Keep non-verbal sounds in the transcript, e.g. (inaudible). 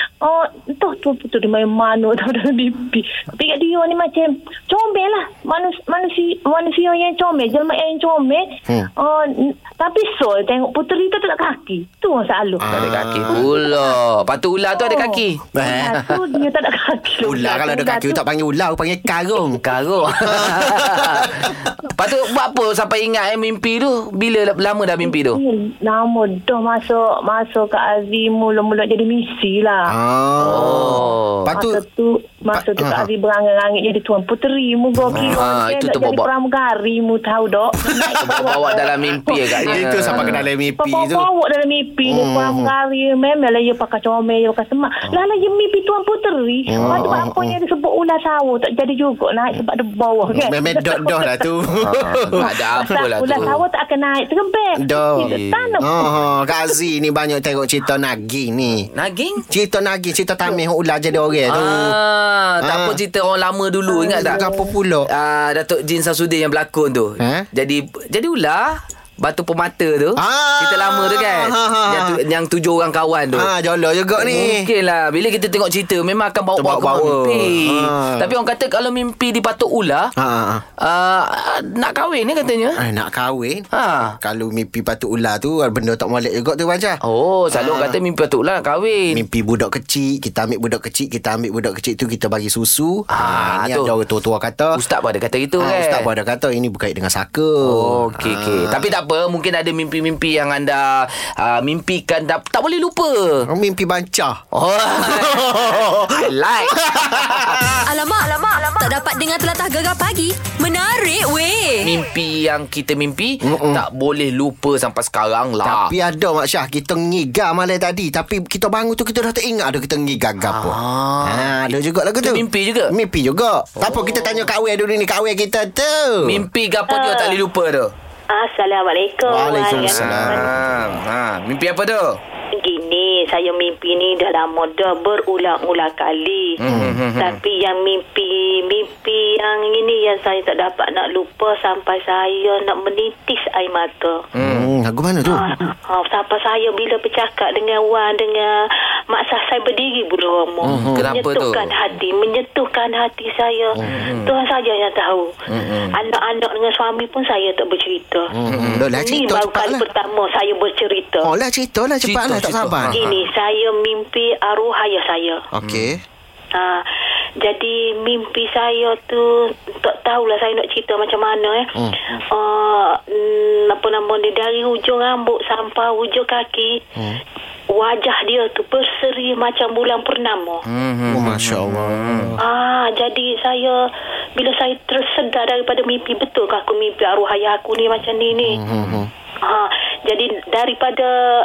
oh entah tu puteri main mana (laughs) tau dalam mimpi. Tapi kat dia ni macam comel lah. Manus, manusia, manusia yang comel. Jelma yang comel. Hmm. Oh, n- tapi sol tengok puteri tu tak ada kaki. Tu masalah. Tak ada kaki pula. Lepas tu ular tu ada Oh. kaki. Ular Ah, tu dia tak ada kaki. Eh. (laughs) Ular kalau ada kaki tak panggil ular, panggil karung. (laughs) Karung. Lepas tu buat apa sampai ingat eh mimpi tu? Bila lama dah mimpi tu? Ni Lama dah Hmm, masuk masuk ke Azri mula-mula jadi misi Ah. Ah. lah. Oh. Lepas tu masa tu masa tu Pa- Kak ah. Azri berangin-angin jadi tuan puteri mu gua kira Ah, dia itu nak jadi terbobak. pramugari mu tahu dok. Bawa dalam mimpi agaknya. Dia tu sampai kena dalam mimpi tu. Bawa dalam mimpi dia pramugari memang lah dia pakai comel dia pakai semak. Lah lah dia mimpi tuan puteri. Lepas tu apa yang disebut ular sawo tak jadi juga naik sebab dia bawah kan. Memang dot-dot lah tu. (laughs) Tak ada apa lah Ular tu. sawo tak akan naik terbang. Dok. Dia tanam Oh, Kak Aziz ni banyak tengok cerita nagi ni. Naging? Cerita nagi, cerita tamih orang ular jadi orang tu. Ah, tak Ah. apa cerita orang lama Ah. dulu ingat tak? Apa pula? Ah, Datuk Jin Samsudin yang berlakon tu. Eh? Jadi jadi ular Batu Pemata tu Ah. Cerita lama tu kan Ha, ha, ha. Yang, tu, yang tujuh orang kawan tu Ha, jolo juga ni. Mungkin lah Bila kita tengok cerita Memang akan bawa-bawa ke Terbawa-bawa. mimpi Ha. Tapi orang kata Kalau mimpi dipatuk ular Ha, ha, ha. uh, Nak kahwin ni katanya Eh, nak kahwin. Ha. Kalau mimpi patut ular tu ah, benda tak molek juga tu macam. Oh selalu orang kata mimpi patuk ular nak kahwin Ah. Mimpi budak kecil Kita ambil budak kecil Kita ambil budak kecil tu Kita bagi susu Ah, ah, Ni tu. ada orang tua-tua kata Ustaz pun ada kata gitu Ah, kan Ustaz pun ada kata Ini berkait dengan saka Ah. Oh, okey okey. Tapi tak apa, mungkin ada mimpi-mimpi yang anda uh, mimpikan tak, tak boleh lupa. Orang Ah, Mimpi bancah Oh. I (laughs) like. Alamak, alamak, alamak. Tak dapat dengar telatah gegar pagi. Menarik weh. mimpi yang kita mimpi Mm-mm. tak boleh lupa sampai sekarang lah. Tapi ada Mak Syah Kita ngiga malam tadi Tapi kita bangun tu Kita dah tak ingat dah Kita ngiga gapo ah. Ada juga lagu tu mimpi juga? Mimpi juga oh. Tak apa kita tanya Kak Wei dulu ni Kak Wei kita tu mimpi gapo dia tak boleh lupa tu. Assalamualaikum. Waalaikumsalam Ha, mimpi apa tu? Gini, saya mimpi ni dah lama dah berulang-ulang kali. hmm, Tapi yang mimpi, mimpi yang ini yang saya tak dapat nak lupa sampai saya nak menitis air mata. (laughs) hmm, Lagu mana tu? Ha, sampai saya bila bercakap dengan Wan, dengan Mak Sah, saya berdiri bulu romo. Mhm. Kenapa tu? menyetuhkan hati, menyetuhkan hati saya. Tuhan saja yang tahu. Anak-anak dengan suami pun saya tak bercerita. Hmm, Dah lah Ini cerita baru cepat kali lah pertama saya bercerita. Oh lah cerita lah cepat Cerita, lah Tak cerita. sabar Ha. Gini, saya mimpi arwah ayah saya. Okey Ha, jadi mimpi saya tu tak tahulah saya nak cerita macam mana eh. Hmm. Uh, mm, apa nama dia dari hujung rambut sampai hujung kaki. Hmm. Wajah dia tu berseri macam bulan purnama. Hmm. oh, Masya Allah Hmm. Ah, jadi saya bila saya tersedar daripada mimpi betul ke aku mimpi arwah ayah aku ni macam ni ni. Hmm. Ah, jadi daripada